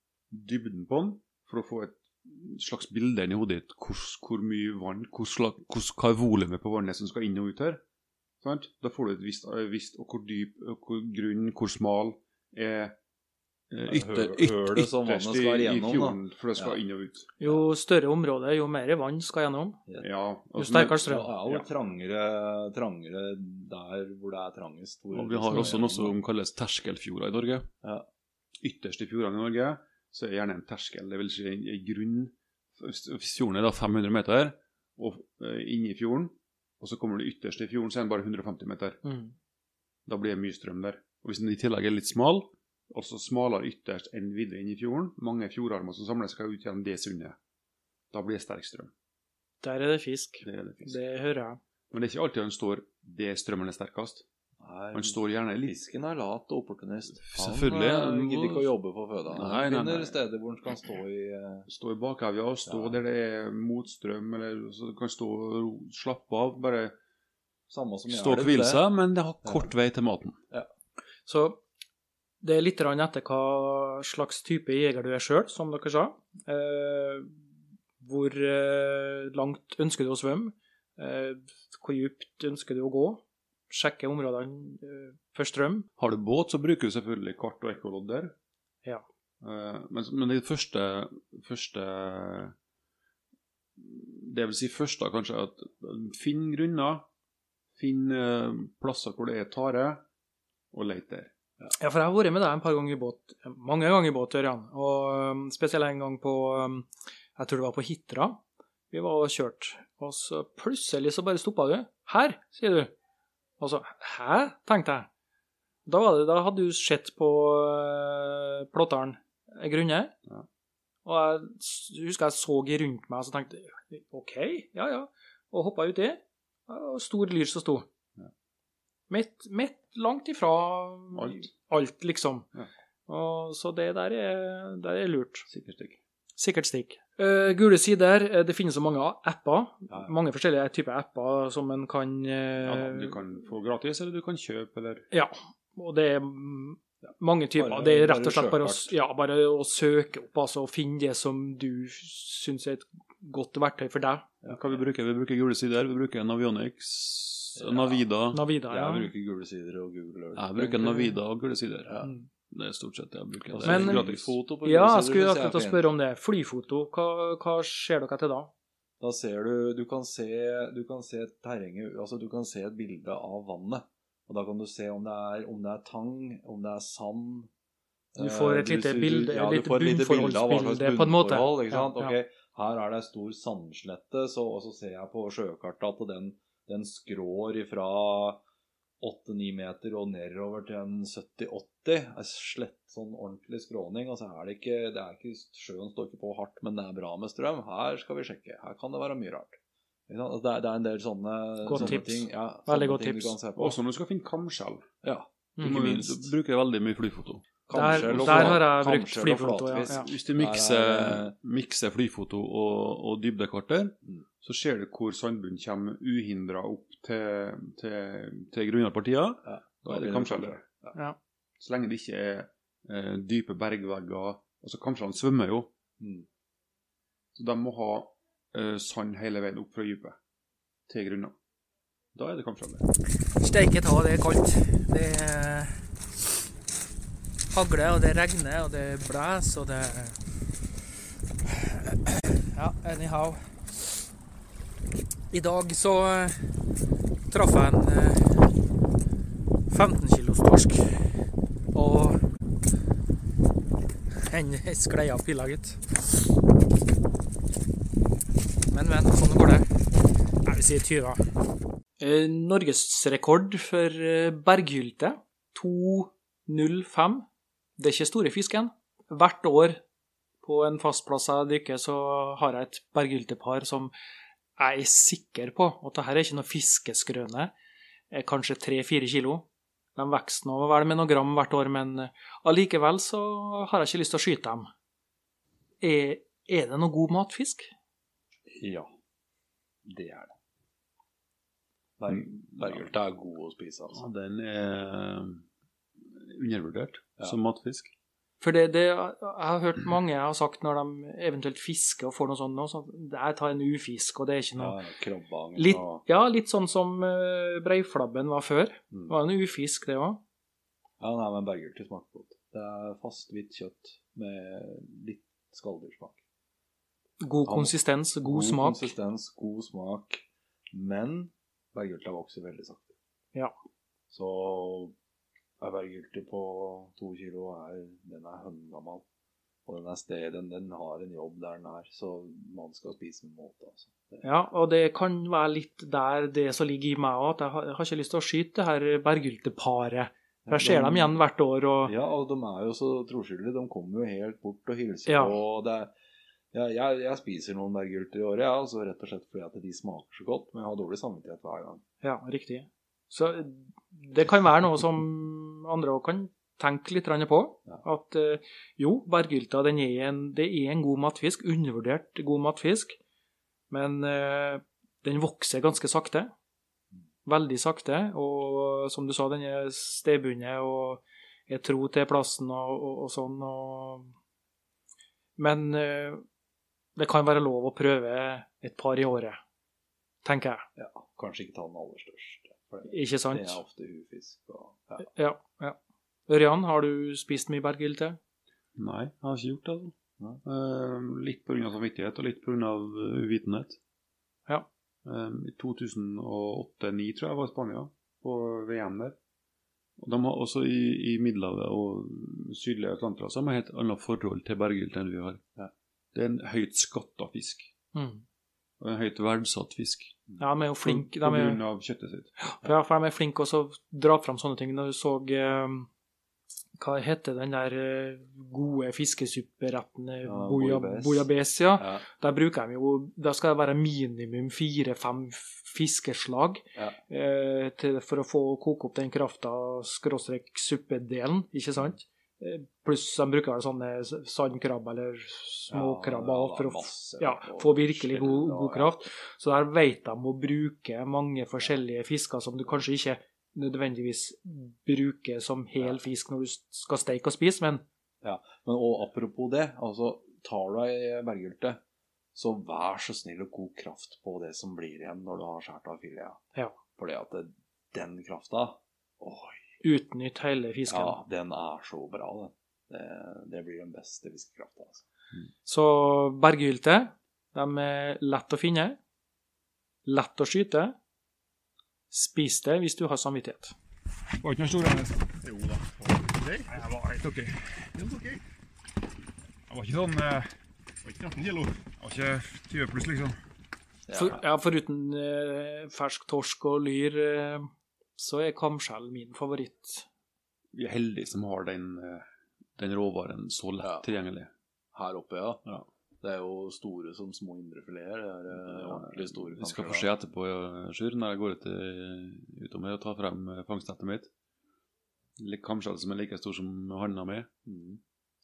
dybden på den, for å få et slags bilde inn i hodet ditt. Hvor, hvor mye vann, hvor slag, hvor, hva er volumet på vannet som skal inn og ut her? Sant? Da får du et visst, eh, visst og hvor dyp, og hvor grunn, hvor smal er eh, ytter, hø- ytter, hølet som vannet ytterst i, skal i gjennom, da. fjorden, for det skal Ja. inn og ut. Jo større område, jo mer vann skal gjennom. Ja, Jo altså, sterkere Det strøm. er jo Ja. trangere, trangere der hvor det er trangest. Hvor Og vi har også noe som kalles terskelfjorder i Norge. Ja. Ytterst i fjordene i Norge så er det gjerne en terskel, det vil si en, en grunn. Hvis hvis fjorden er da 500 meter, og eh, inne i fjorden, og så kommer du ytterst i fjorden, så er den bare 150 meter. Mm. Da blir det mye strøm der. Og hvis den i tillegg er litt smal, altså smalere ytterst enn videre inn i fjorden, mange fjordarmer som samler seg ut gjennom det sundet, da blir det sterk strøm. Der er det fisk. Det er det fisk. Det hører jeg. Men det er ikke alltid han står det strømmen er sterkest. Nei, Han står gjerne litt Fisken er lat og opportunist. Han, Selvfølgelig, eh, han må- gidder ikke å jobbe for føda. Han Nei, nei, nei. finner steder hvor han kan stå i eh, Stå i bakevja og stå Ja. der det er motstrøm, eller så du kan stå og ro- slappe av. Bare Samme som stå og Gjerdet, det. hvile seg, men det har kort vei til maten. Så det er litt grann etter hva slags type jeger du er sjøl, som dere sa. Eh, hvor eh, langt ønsker du å svømme? Eh, hvor dypt ønsker du å gå? Sjekke områdene eh, for strøm. Har du båt, så bruker du selvfølgelig kart og ekkolodder. Ja. Eh, men, men det første, første Det vil si første, kanskje, at finn grunner. Finn eh, plasser hvor det er tare, og let der. Ja, for jeg har vært med deg en par ganger i båt, mange ganger i båt, Ørjan. Og øhm, spesielt en gang på, øhm, jeg tror det var på Hitra, vi var og kjørt. Og så plutselig så bare stoppa du. Her, sier du. Og så, hæ, tenkte jeg. Da, var det, da hadde du sett på øh, plotteren en grunne. Ja. Og jeg s- husker jeg så i rundt meg og så tenkte jeg, OK, ja ja. Og hoppa uti. Og stor lyr som sto. Ja. Midt, midt langt ifra Alt. alt, liksom. Ja. Og, så det der er, der er lurt. Sikkert ikke. Sikkert stikk. Eh, gule sider, eh, det finnes så mange apper. Ja, ja. Mange forskjellige typer apper som en kan, Ja, da, eh, du kan få gratis, eller du kan kjøpe, eller ja, og det er mm, mange typer. Bare- det er bare rett og slett bare å, søkart. ja, bare å søke opp, altså å finne det som du syns er et godt verktøy for deg. Hva vi bruker vi? bruker gule sider, vi bruker Navionics, Navida. Navida, ja. Jeg bruker gule sider og Google Earth. Jeg bruker Navida og gule sider. eh, Ja. Mm. Det er stort sett det jeg bruker. Og Det så er Men- litt gratis. Foto på Ja, jeg gule sider, skulle det synes jeg akkurat å er fint. spørre om det. Flyfoto, hva, hva ser dere til da? Da ser du Du kan se, du kan se terrenget Altså, du kan se et bilde av vannet. Og da kan du se om det er, om det er tang, om det er sand. Du får et Eh, lite du- bilde- ja, et du lite får et lite bilde av hva slags bunnforholdsbilde, på en måte. bunnforhold, Ikke Ja, sant? ja. Ok, her er det en stor sandslette, så, og så ser jeg på sjøkartet at den, den skrår ifra 8-9 meter og nedover til en 70-80. Er slett sånn ordentlig skråning. Altså er det ikke, det er ikke Sjøen står ikke på hardt, men det er bra med strøm. Her skal vi sjekke. Her kan det være mye rart. Ikke sant? Altså, Det er, det er en del sånne, Godt sånne tips. ting. Ja, Veldig sånne godt ting tips. Du kan se på. Også sånn når du skal finne kamskjell. Ja. Mm. Du Mm. må- minst. Du bruker veldig mye flyfoto. Der, Kamskjell og der flat- har jeg brukt kamskjell og flyfoto, ja. flatfisk. ja. Hvis du Der er mikser, det- mikser flyfoto og, og dybdekarter, Mm. så ser du hvor sandbunnen kommer uhindra opp til, til, til grunnarpartier. Ja, Da er det begynner kamskjell. det. Ja. Så lenge det ikke er eh, dype bergvegger. Altså Kamskjellene svømmer jo, Mm. så de må ha eh, sand hele veien opp fra dypet til grunna. Da er det kamskjeller. Steike ta, det er kaldt. Det er hagle, og det regner, og det blåser, og det Ja, anyhow. I dag så eh, traff jeg en eh, 15 kilos torsk. Og den sklei av pilla, gitt. Men, men, sånn går det. Jeg vil si 20. Eh, Norgesrekord for eh, berghylte. 2,05. Det er ikke store fisken. Hvert år på en fast plass jeg dykker, så har jeg et berghyltepar som jeg er sikker på at det her er ikke noe fiskeskrøne. Eh, Kanskje 3-4 kilo. De vokser nå vel med noen gram hvert år, men eh, allikevel så har jeg ikke lyst til å skyte dem. Er, er det noe god matfisk? Ja, det er det. Berg, Mm. Berghylte er god å spise, altså. den er eh, undervurdert Ja. som matfisk. For det, det, jeg har hørt mange har sagt når de eventuelt fisker og får noe sånt nå, så jeg tar en ufisk, og det er ikke Ja, noe Krabbang Litt, og ja, litt sånn som eh, breiflabben var før. Mm. Det var en ufisk, det òg. Ja, nei, men berghylte smaker godt. Det er fast, hvitt kjøtt med litt skalldyrsmak. God Ja. konsistens, god, smak. konsistens, god smak. Men berghylta vokser veldig sakte. Ja. Så ei berghylte på to kilo er Den er høngammal. Og den, er sted, den, den har en jobb der den er, så man skal spise med måte, altså. Det- Ja, og det kan være litt der det som ligger i meg òg, at jeg har, jeg har ikke lyst til å skyte det her berghylteparet. For jeg ser Den- dem igjen hvert år, og Ja, og de er jo så troskyldige. De kommer jo helt bort og hilser Ja. på. og Det er, Jeg, jeg, jeg spiser noen bergurter i året, ja, altså rett og slett fordi at de smaker så godt. Men jeg har dårlig samvittighet hver gang. Ja, riktig. Så det kan være noe som andre òg kan tenke litt grann på. Ja. At eh, jo, bergylta den er en, det er en god matfisk, undervurdert god matfisk. Men eh, den vokser ganske sakte. Veldig sakte. Og som du sa, den er stedbundet og er tro til plassen og, og, og sånn. Og... Men eh, det kan være lov å prøve et par i året, tenker jeg. Ja, kanskje ikke ta den aller største. For det, Ikke det sant? er ofte hufisk. Og, ja. Ja. ja. Ørjan, har du spist mye berggylte? Nei, jeg har ikke gjort det. altså. Eh, litt pga. samvittighet og litt pga. eh, uvitenhet. Ja. Eh, I 2008-2009 tror jeg var i Spania, på VM der. Og de har også i, i Middelhavet og sydlige Atlanterhavet så har man et helt annet forhold til berggylte enn vi har. Det er en høyt skatta fisk. Mm. Og en høyt verdsatt fisk. Ja, de er jo flinke. På De er, grunn av kjøttet sitt. ja, for de er flinke også å dra fram sånne ting. Når du så eh, Hva heter den der eh, gode fiskesupperetten? eh, Ja, boya- bouillabaisse. Bouillabaisse, ja. Ja. Der bruker de jo Der skal det være minimum fire-fem fiskeslag Ja. eh, til, for å få koke opp den krafta, skråstrek suppedelen, ikke sant? Eh, Pluss de bruker vel sånne s- sandkrabber eller småkrabber Ja, for å masse ja, og få virkelig god, skjell og- god kraft. Så der vet de å bruke mange forskjellige fisker som du kanskje ikke nødvendigvis bruker som hel fisk når du s- skal steike og spise, men Men og apropos det, altså tar du ei berggylte, så vær så snill å koke kraft på det som blir igjen når du har skåret av fileten. Ja. Fordi at det, den krafta Oi, utnytt hele fisken. ja, den er så bra, den. Det, det blir den beste fiskekrafta. Altså. Så berghylte, de er lett å finne, lett å skyte. Spis det hvis du har samvittighet. Var ikke noe stor enhet? Jo da. Nei, jeg var helt ok. Helt ok. Jeg var ikke sånn eh, Jeg var ikke 18 kilo. Jeg var ikke 20 pluss, liksom. For, ja, foruten eh, fersk torsk og lyr, eh, så er kamskjell min favoritt. Vi er heldige som har den, eh, den råvaren så lett Ja. tilgjengelig. Her oppe, ja. Ja. Det er jo store som små indrefileter. Det er eh, ordentlig store. Vi skal få kanskje, se da. etterpå, ja, Sjur, når jeg går ut eh, utom her og tar frem eh, fangstnettet mitt. Litt Kamskjell som er like stor som handa mi. Mm.